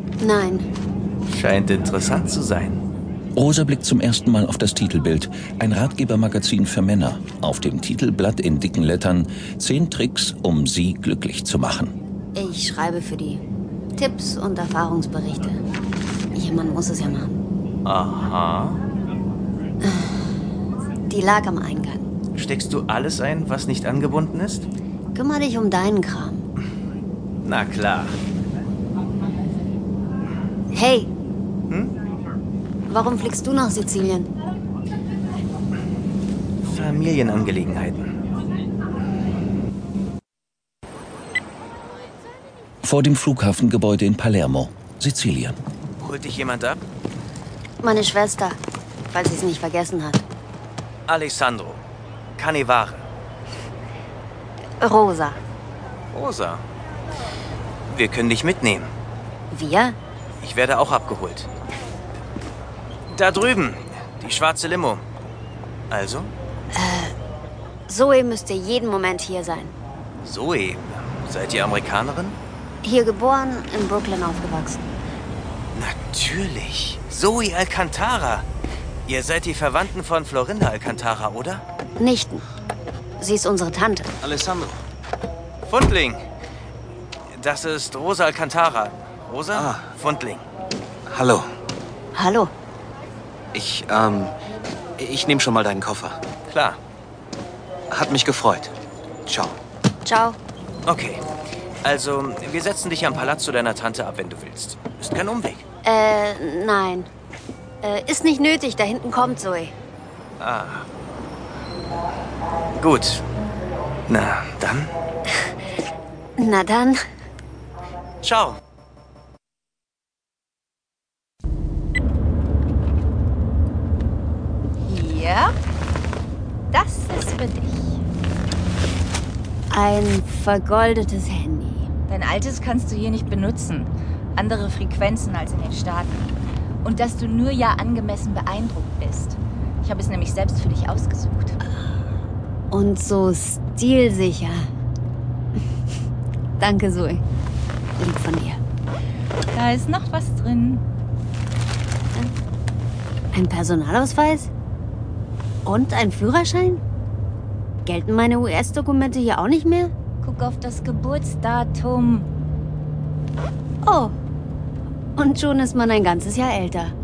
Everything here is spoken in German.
Nein. Scheint interessant zu sein. Rosa blickt zum ersten Mal auf das Titelbild, ein Ratgebermagazin für Männer. Auf dem Titelblatt in dicken Lettern zehn Tricks, um sie glücklich zu machen. Ich schreibe für die Tipps und Erfahrungsberichte. Jemand muss es ja machen. Aha. Die lag am Eingang. Steckst du alles ein, was nicht angebunden ist? Kümmer dich um deinen Kram. Na klar. Hey! Warum fliegst du nach Sizilien? Familienangelegenheiten. Vor dem Flughafengebäude in Palermo, Sizilien. Holt dich jemand ab? Meine Schwester, falls sie es nicht vergessen hat. Alessandro. Cannevare. Rosa. Rosa. Wir können dich mitnehmen. Wir? Ich werde auch abgeholt. Da drüben. Die schwarze Limo. Also? Zoe müsste jeden Moment hier sein. Zoe. Seid ihr Amerikanerin? Hier geboren, in Brooklyn aufgewachsen. Natürlich. Zoe Alcantara. Ihr seid die Verwandten von Florinda Alcantara, oder? Nichten. Sie ist unsere Tante. Alessandro. Fundling. Das ist Rosa Alcantara. Rosa? Fundling. Hallo. Hallo. Ich, ähm, ich nehme schon mal deinen Koffer. Klar. Hat mich gefreut. Ciao. Ciao. Okay. Also, wir setzen dich am Palazzo deiner Tante ab, wenn du willst. Ist kein Umweg. Äh, nein. Äh, ist nicht nötig, da hinten kommt Zoe. Gut. Na, dann. Na dann. Ciao. Hier. Das ist für dich. Ein vergoldetes Handy. Dein altes kannst du hier nicht benutzen. Andere Frequenzen als in den Staaten. Und dass du nur ja angemessen beeindruckt bist. Ich habe es nämlich selbst für dich ausgesucht. Und so stilsicher. Danke, Zoe. Lieb von dir. Da ist noch was drin. Ein Personalausweis? Und ein Führerschein? Gelten meine US-Dokumente hier auch nicht mehr? Guck auf das Geburtsdatum. Oh. Und schon ist man ein ganzes Jahr älter.